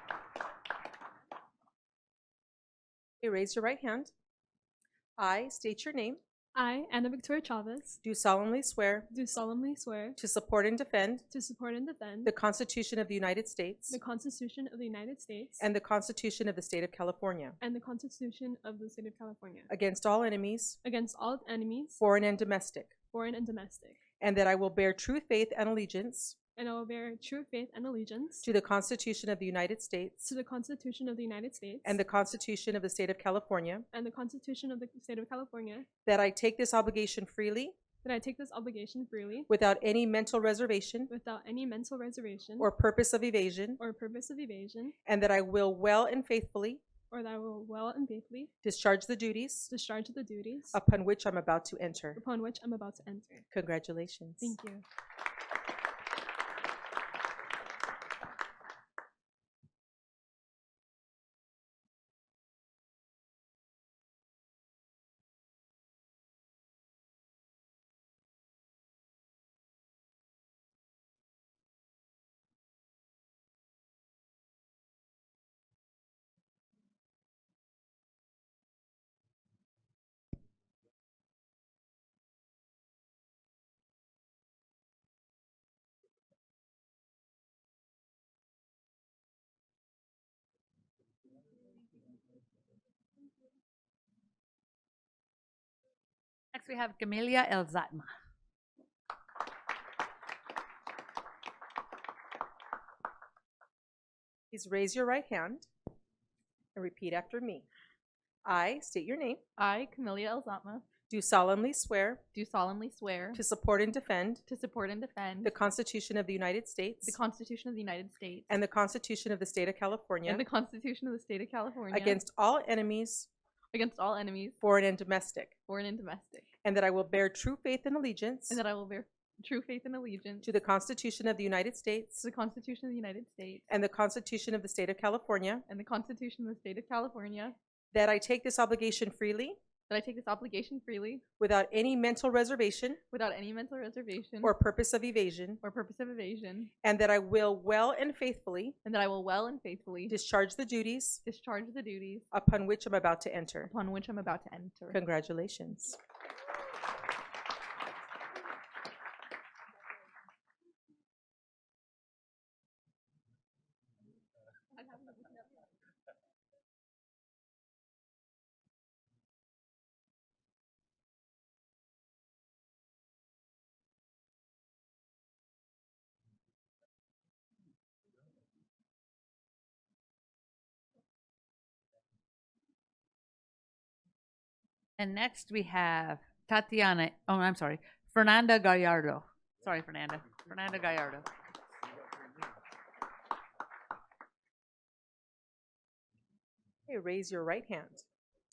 Okay, raise your right hand. I state your name. I, Anna Victoria Chavez, Do solemnly swear do solemnly swear to support and defend to support and defend the Constitution of the United States the Constitution of the United States and the Constitution of the State of California and the Constitution of the State of California against all enemies, against all enemies, foreign and domestic, foreign and domestic, and that I will bear true faith and allegiance and I will bear true faith and allegiance to the Constitution of the United States to the Constitution of the United States and the Constitution of the State of California, and the Constitution of the State of California, that I take this obligation freely that I take this obligation freely without any mental reservation without any mental reservation or purpose of evasion, or purpose of evasion, and that I will well and faithfully or that I will well and faithfully discharge the duties discharge the duties upon which I'm about to enter. upon which I'm about to enter. Congratulations. Thank you. Next, we have Camelia El Zatma. Please raise your right hand and repeat after me. I state your name, I, Camelia Elzama, do solemnly swear do solemnly swear to support and defend to support and defend the Constitution of the United States the Constitution of the United States and the Constitution of the State of California and the Constitution of the State of California against all enemies, against all enemies, foreign and domestic, foreign and domestic, and that I will bear true faith and allegiance and that I will bear true faith and allegiance to the Constitution of the United to States the Constitution of the United States and the Constitution of the State of California, and the Constitution of the State of California, that I take this obligation freely that I take this obligation freely without any mental reservation without any mental reservation Mm-hmm. or purpose of evasion, or purpose of evasion, and that I will well and faithfully and that I will well and faithfully discharge the duties discharge the duties upon which I'm about to enter. upon which I'm about to enter. Congratulations. And next, we have Tatiana, oh, I'm sorry, Fernanda Gallardo. Sorry, Fernanda. Fernanda Gallardo. Okay, raise your right hand.